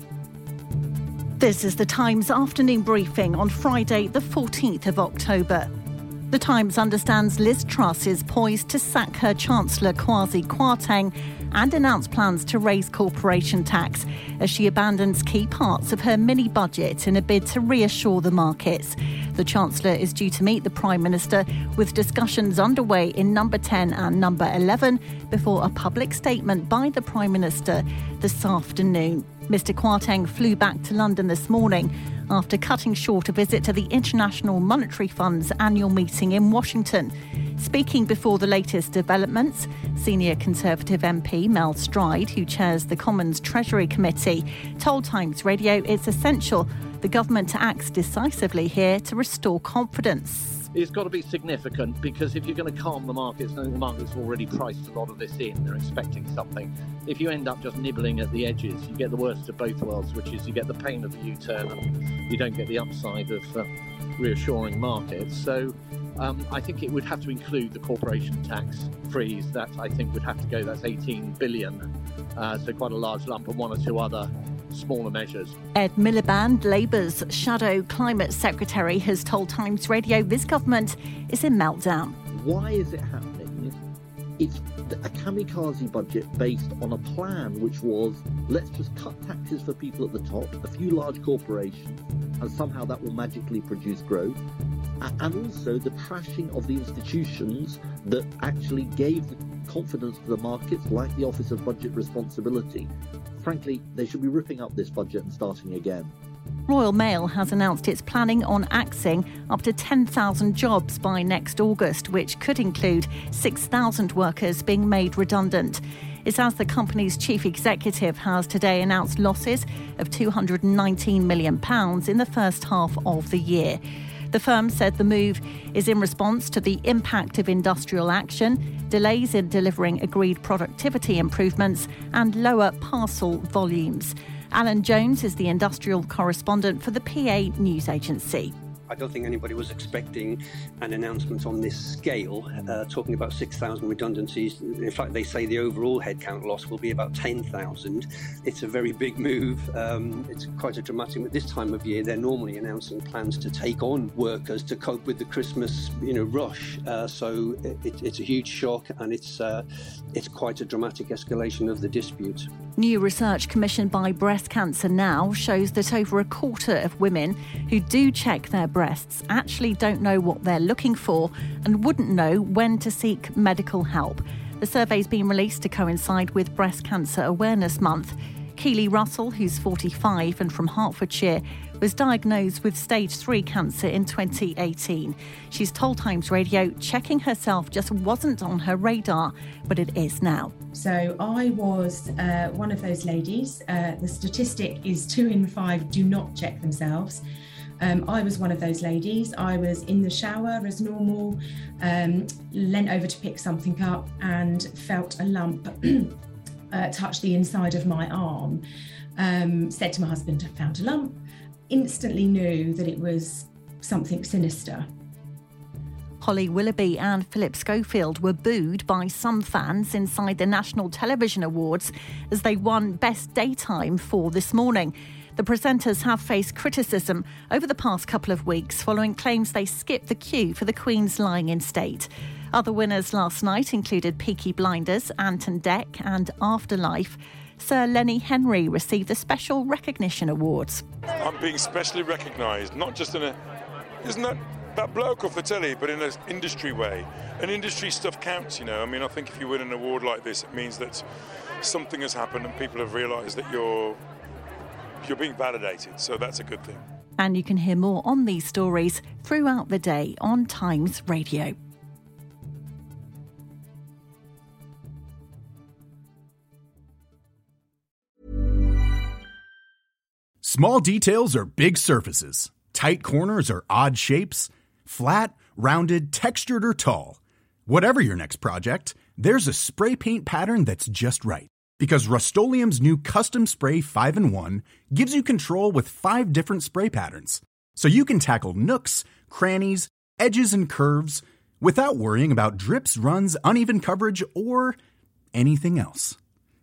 This is the Times afternoon briefing on Friday, the 14th of October. The Times understands Liz Truss is poised to sack her Chancellor Kwasi Kwarteng and announced plans to raise corporation tax as she abandons key parts of her mini budget in a bid to reassure the markets. The Chancellor is due to meet the Prime Minister with discussions underway in number 10 and number 11 before a public statement by the Prime Minister this afternoon. Mr. Kwarteng flew back to London this morning after cutting short a visit to the International Monetary Fund's annual meeting in Washington. Speaking before the latest developments, senior Conservative MP Mel Stride, who chairs the Commons Treasury Committee, told Times Radio it's essential the government acts decisively here to restore confidence it's got to be significant because if you're going to calm the markets, and the market's already priced a lot of this in, they're expecting something. If you end up just nibbling at the edges, you get the worst of both worlds, which is you get the pain of the U-turn and you don't get the upside of uh, reassuring markets. So um, I think it would have to include the corporation tax freeze. That I think would have to go. That's 18 billion, uh, so quite a large lump, and one or two other smaller measures. Ed Miliband, Labour's shadow climate secretary, has told Times Radio this government is in meltdown. Why is it happening? It's a kamikaze budget based on a plan which was let's just cut taxes for people at the top, a few large corporations, and somehow that will magically produce growth. And also the trashing of the institutions that actually gave confidence to the markets, like the Office of Budget Responsibility, frankly, they should be ripping up this budget and starting again. Royal Mail has announced it's planning on axing up to 10,000 jobs by next August, which could include 6,000 workers being made redundant. It's as the company's chief executive has today announced losses of £219 million in the first half of the year. The firm said the move is in response to the impact of industrial action, delays in delivering agreed productivity improvements, and lower parcel volumes. Alan Jones is the industrial correspondent for the PA News Agency. I don't think anybody was expecting an announcement on this scale, uh, talking about 6,000 redundancies. In fact, they say the overall headcount loss will be about 10,000. It's a very big move. Um, it's quite a dramatic. At this time of year, they're normally announcing plans to take on workers to cope with the Christmas, you know, rush. Uh, so it, it's a huge shock, and it's uh, it's quite a dramatic escalation of the dispute. New research commissioned by Breast Cancer Now shows that over a quarter of women who do check their breasts actually don't know what they're looking for and wouldn't know when to seek medical help. The survey's been released to coincide with Breast Cancer Awareness Month. Keely Russell, who's 45 and from Hertfordshire, was diagnosed with stage 3 cancer in 2018. She's told Times Radio checking herself just wasn't on her radar, but it is now. So I was uh, one of those ladies. Uh, the statistic is two in five do not check themselves. Um, I was one of those ladies. I was in the shower as normal, um, leant over to pick something up and felt a lump uh, touch the inside of my arm. Um, said to my husband, I found a lump. Instantly knew that it was something sinister. Holly Willoughby and Philip Schofield were booed by some fans inside the National Television Awards as they won Best Daytime for this morning. The presenters have faced criticism over the past couple of weeks following claims they skipped the queue for the Queen's lying in state. Other winners last night included Peaky Blinders, Ant and Dec, and Afterlife. Sir Lenny Henry received the Special Recognition Awards. I'm being specially recognised, not just in a. Isn't that that bloke off the telly, but in an industry way? And industry stuff counts, you know. I mean, I think if you win an award like this, it means that something has happened and people have realised that you're you're being validated. So that's a good thing. And you can hear more on these stories throughout the day on Times Radio. Small details are big surfaces. Tight corners or odd shapes? Flat, rounded, textured, or tall? Whatever your next project, there's a spray paint pattern that's just right. Because Rust new Custom Spray 5 in 1 gives you control with five different spray patterns. So you can tackle nooks, crannies, edges, and curves without worrying about drips, runs, uneven coverage, or anything else.